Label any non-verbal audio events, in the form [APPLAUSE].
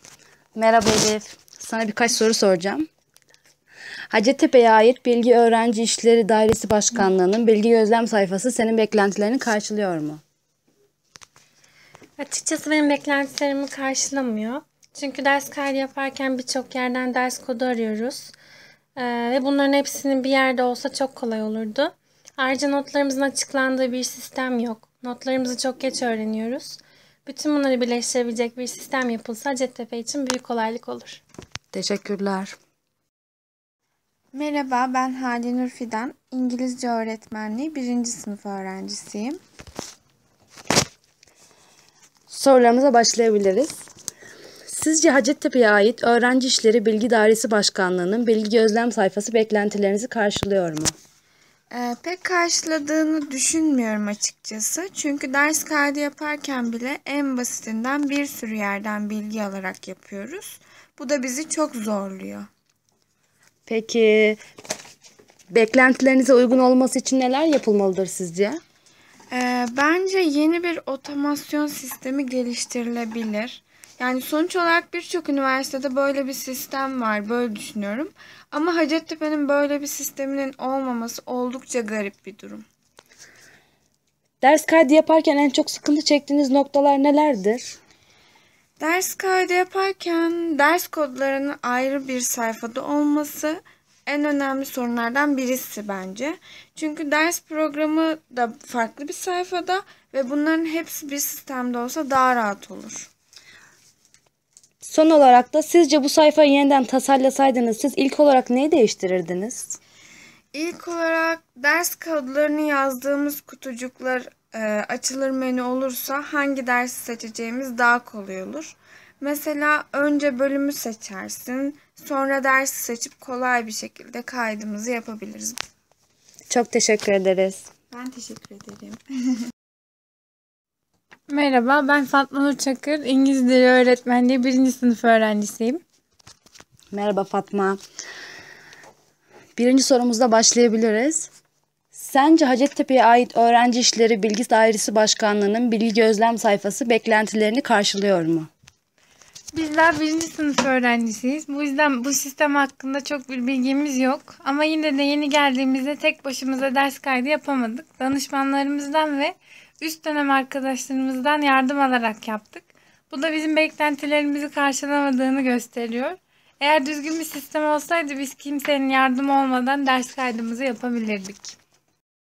Merhaba Elif. Sana birkaç soru soracağım. Hacettepe'ye ait Bilgi Öğrenci İşleri Dairesi Başkanlığı'nın bilgi gözlem sayfası senin beklentilerini karşılıyor mu? Açıkçası benim beklentilerimi karşılamıyor. Çünkü ders kaydı yaparken birçok yerden ders kodu arıyoruz. Ee, ve bunların hepsinin bir yerde olsa çok kolay olurdu. Ayrıca notlarımızın açıklandığı bir sistem yok. Notlarımızı çok geç öğreniyoruz. Bütün bunları birleştirebilecek bir sistem yapılsa Hacettepe için büyük kolaylık olur. Teşekkürler. Merhaba, ben Hadi Nur Fidan. İngilizce öğretmenliği 1. sınıf öğrencisiyim. Sorularımıza başlayabiliriz. Sizce Hacettepe'ye ait Öğrenci İşleri Bilgi Dairesi Başkanlığı'nın bilgi gözlem sayfası beklentilerinizi karşılıyor mu? Ee, pek karşıladığını düşünmüyorum açıkçası. Çünkü ders kaydı yaparken bile en basitinden bir sürü yerden bilgi alarak yapıyoruz. Bu da bizi çok zorluyor. Peki beklentilerinize uygun olması için neler yapılmalıdır sizce? Ee, bence yeni bir otomasyon sistemi geliştirilebilir. Yani sonuç olarak birçok üniversitede böyle bir sistem var, böyle düşünüyorum. Ama Hacettepe'nin böyle bir sisteminin olmaması oldukça garip bir durum. Ders kaydı yaparken en çok sıkıntı çektiğiniz noktalar nelerdir? Ders kaydı yaparken ders kodlarının ayrı bir sayfada olması en önemli sorunlardan birisi bence. Çünkü ders programı da farklı bir sayfada ve bunların hepsi bir sistemde olsa daha rahat olur. Son olarak da sizce bu sayfayı yeniden tasarlasaydınız siz ilk olarak neyi değiştirirdiniz? İlk olarak ders kodlarını yazdığımız kutucuklar e, açılır menü olursa hangi dersi seçeceğimiz daha kolay olur. Mesela önce bölümü seçersin, sonra dersi seçip kolay bir şekilde kaydımızı yapabiliriz. Çok teşekkür ederiz. Ben teşekkür ederim. [LAUGHS] Merhaba, ben Fatma Nur Çakır. İngiliz Dili Öğretmenliği 1. sınıf öğrencisiyim. Merhaba Fatma. Birinci sorumuzda başlayabiliriz. Sence Hacettepe'ye ait Öğrenci İşleri Bilgi Dairesi Başkanlığı'nın bilgi gözlem sayfası beklentilerini karşılıyor mu? Bizler 1. sınıf öğrencisiyiz. Bu yüzden bu sistem hakkında çok bir bilgimiz yok. Ama yine de yeni geldiğimizde tek başımıza ders kaydı yapamadık. Danışmanlarımızdan ve üst dönem arkadaşlarımızdan yardım alarak yaptık. Bu da bizim beklentilerimizi karşılamadığını gösteriyor. Eğer düzgün bir sistem olsaydı biz kimsenin yardımı olmadan ders kaydımızı yapabilirdik.